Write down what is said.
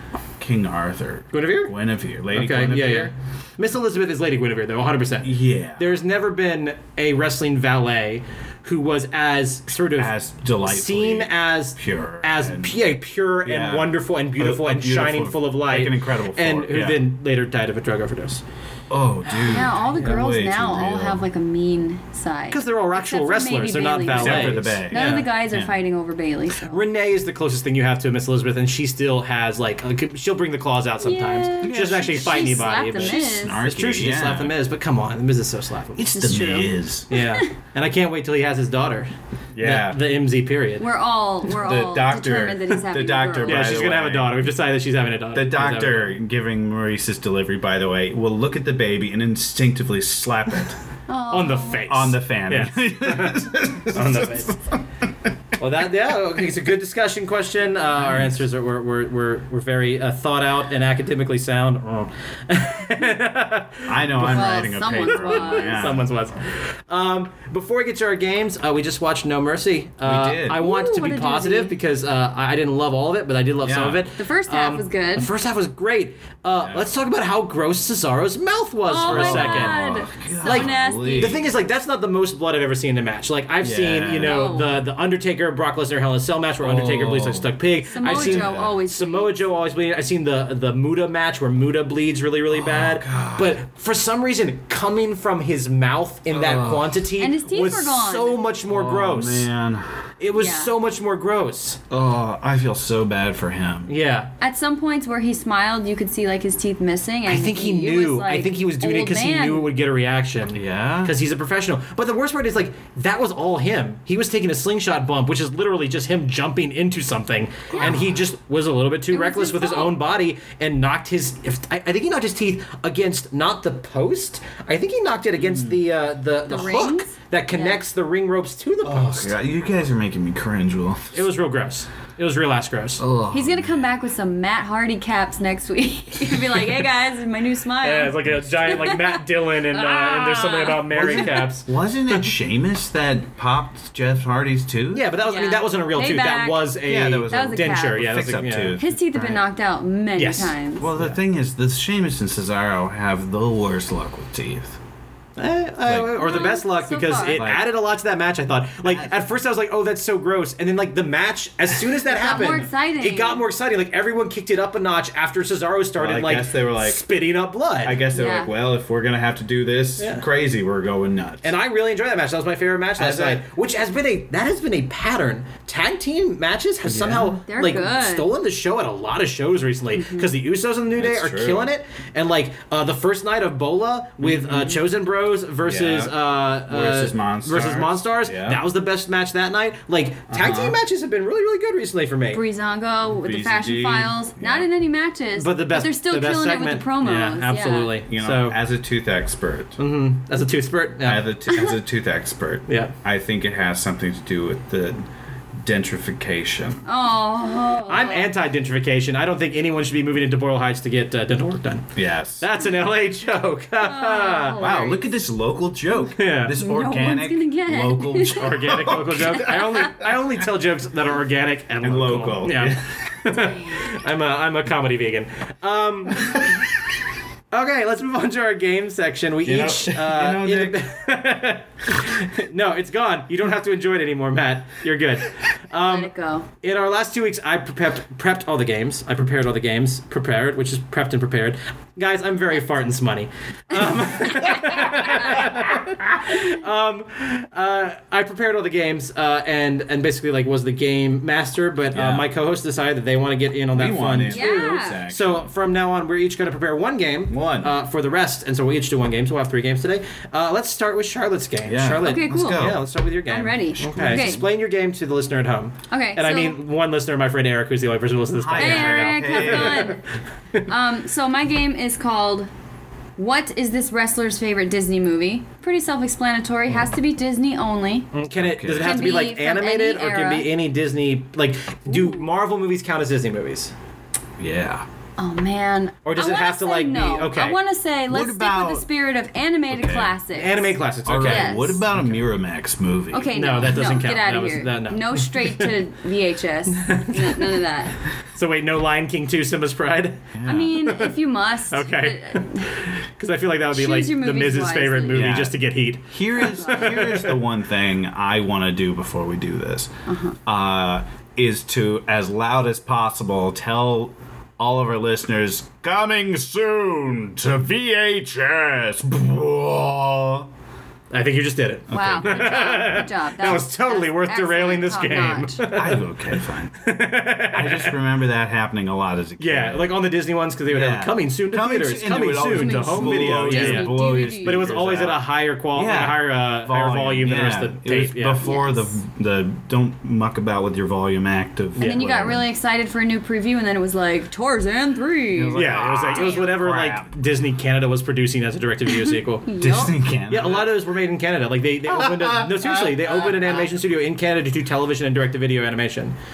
King Arthur? Guinevere? Guinevere. Lady Okay, Guinevere. yeah, yeah. Miss Elizabeth is Lady Guinevere, though, 100%. Yeah. There's never been a wrestling valet who was as sort of as delightfully seen as pure as and- pu- pure Yeah. and wonderful and beautiful A- a and beautiful- shining, full of light, like an incredible and form, who yeah. then later died of a drug overdose. Oh, dude. Yeah, all the girls way now all have like a mean side. Because they're all actual Except for maybe wrestlers, they're not Bayley. valets. Except for the Bay. None of the guys are Yeah. fighting over Bayley. So. Renee is the closest thing you have to Miss Elizabeth, and she still has like a- she'll bring the claws out sometimes. Yeah. she doesn't Yeah, actually she- fight she anybody. slapped the but- Miz. snarky, It's true, she just yeah. slapped the Miz, but come on, the Miz is so slappable. It's It's the true. Miz. yeah, and I can't wait till he has his daughter. Yeah. the, the MZ period. We're all we're The all doctor- determined that he's having the doctor, A girl. yeah, by she's the gonna have a way. daughter. We've decided that she's having a daughter. The She's having a doctor giving Maryse's delivery, by the way, will look at the baby and instinctively slap it on the face. on the fanny. Yes. on the face. Well, that yeah, okay, it's a good discussion question. Uh, our answers are were, were, were, were very uh, thought out and academically sound. Oh. I know I'm Well, writing a someone's paper. was. Yeah. Someone's was. Um, before we get to our games, uh, we just watched No Mercy. Uh, did. I want Ooh, to what be a positive doozy. because uh, I I didn't love all of it, but I did love some Yeah. of it. The first half Um, was good. The first half was great. Uh, Yeah. Let's talk about how gross Cesaro's mouth was oh for a my second. god, Oh, so Like, nasty. The thing is, like, that's not the most blood I've ever seen in a match. Like, I've seen, you know, No. the the Undertaker, Brock Lesnar, Hell in a Cell match where Undertaker bleeds like stuck pig. Samoa I've seen Joe always Samoa Joe always bleeding. I've seen the the Muta match where Muta bleeds really really oh, bad. But for some reason, coming from his mouth in that quantity And his teeth was were gone. so much more Oh, gross. man. It was Yeah. so much more gross. Oh, I feel so bad for him. Yeah. At some points where he smiled, you could see like his teeth missing. And I think he it knew. Was, like, I think he was doing it old because he man. knew it would get a reaction. Yeah. Because he's a professional. But the worst part is like that was all him. He was taking a slingshot bump, which is literally just him jumping into something, and he just was a little bit too It reckless with his own body and knocked his. If, I, I think he knocked his teeth against not the post. I think he knocked it against the uh, the the, The hook rings? that connects the ring ropes to the post. God, you guys are making me cringe, Will. It was real gross. It was real ass gross. Oh. He's gonna come back with some Matt Hardy caps next week. He'll be like, "Hey guys, my new smile." Yeah, it's like a giant like Matt Dillon and, uh, and there's something about Mary Wasn't- caps. Wasn't it Sheamus that popped Jeff Hardy's tooth? Yeah, but that was I mean Yeah. that wasn't a real tooth. That was a Yeah, that was That was a cap. denture. Yeah, that was Fix a, up yeah. tooth. His teeth have been Right. knocked out many Yes. times. Well, the thing is, the Sheamus and Cesaro have the worst luck with teeth. Eh, uh, or the best luck So because far. it Like- added a lot to that match. I thought, like at first I was like, "Oh, that's so gross," and then like the match, as soon as that got happened, more exciting. It got more exciting. Like everyone kicked it up a notch after Cesaro started Well, I like, guess they were like- spitting up blood. I guess they're Yeah. like, well, if we're gonna have to do this Yeah. crazy, we're going nuts. And I really enjoyed that match. That was my favorite match last night. Which has been a that has been a pattern. Tag team matches has somehow They're like good. stolen the show at a lot of shows recently because the Usos and the New Day That's are true. killing it. And like uh, the first night of Bola with uh, Chosen Bros versus Yeah. uh, uh, Versus Monstars. versus Monstars. Yeah. That was the best match that night. Like tag Uh-huh. team matches have been really really good recently for me. Breezango with the fashion files. Not in any matches. But the best, they're still the killing segment. it with the promos. Yeah, absolutely. you know, so as a tooth expert, as a tooth spurt, yeah, as, a t- as a tooth expert, Yeah. I think it has something to do with the gentrification. Oh. I'm anti-gentrification. I don't think anyone should be moving into Boyle Heights to get uh, dental work done. Yes. That's an LA joke. Oh. wow, look at this local joke. Yeah. This No organic gonna get local joke. organic local joke. I only I only tell jokes that are organic and, And local. local. Yeah. I'm a I'm a comedy vegan. Um Okay, let's move on to our game section. We You know- each you uh, know, in- No, it's gone. You don't have to enjoy it anymore, Matt. You're good. Let it go. In our last two weeks, I prepped prepped all the games. I prepared all the games. Prepared, which is prepped and prepared. Guys, I'm very fart and smutty. Um, um, uh, I prepared all the games uh, and and basically like was the game master. But uh, Yeah. my co-host decided that they want to get in on that We fun too. Yeah. Exactly. So from now on, we're each going to prepare one game. One. Uh, for the rest, and so we each do one game. So we'll have three games today. Uh, let's start with Charlotte's game. Yeah. Charlotte. Okay, Let's cool. go. Yeah, let's start with your game. I'm ready. Okay. Okay. Explain your game to the listener at home. Okay. And I so- mean one listener, my friend Eric, who's the only person who listens to this Hi, podcast. Hey, right now. Eric, have fun. um, so my game is called What is this wrestler's favorite Disney movie? Pretty self-explanatory. Has to be Disney only. Mm, can it? Does it have Can to be be like from animated, any or can era. be any Disney? Like, do Marvel movies count as Disney movies? Yeah. Oh man. Or does I it have to, say like, be- okay. I want to say let's stick about- with the spirit of animated Okay. classics. Anime classics. Okay. right. Yes. What about a Miramax movie? Okay, No, no, that doesn't no, count. Get out That of was- here. that- no. straight to VHS. no, none of that. So wait, no Lion King 2 Simba's Pride? I mean, if you must. Okay. uh, Because I feel like that would be like the movies Miz's favorite movie Yeah. just to get heat. Here is here is the one thing I want to do before we do this. uh is to as loud as possible tell all of our listeners coming soon to VHS. I think you just did it. Wow, good job. Good job. That was totally worth derailing this game. top-notch. I, okay, fine. I just remember that happening a lot as a kid. Yeah, like on the Disney ones because they would Yeah. have coming soon to Coming theaters, soon, and coming soon to home video. Yeah, Disney yeah. blow. But it was speakers always at a higher quality, Yeah. higher, uh, higher volume than the rest of the It was tape. Yeah. before Yes. the the don't muck about with your volume active. And then you got really excited for a new preview, and then it was like Tarzan three. It was like, yeah, it was like it was "Ah, whatever crap." like Disney Canada was producing as a direct-to-video sequel. Disney Canada. Yeah, a lot of those were made in Canada. Like they, they opened a, no seriously, they opened an animation studio in Canada to do television and direct-to-video animation.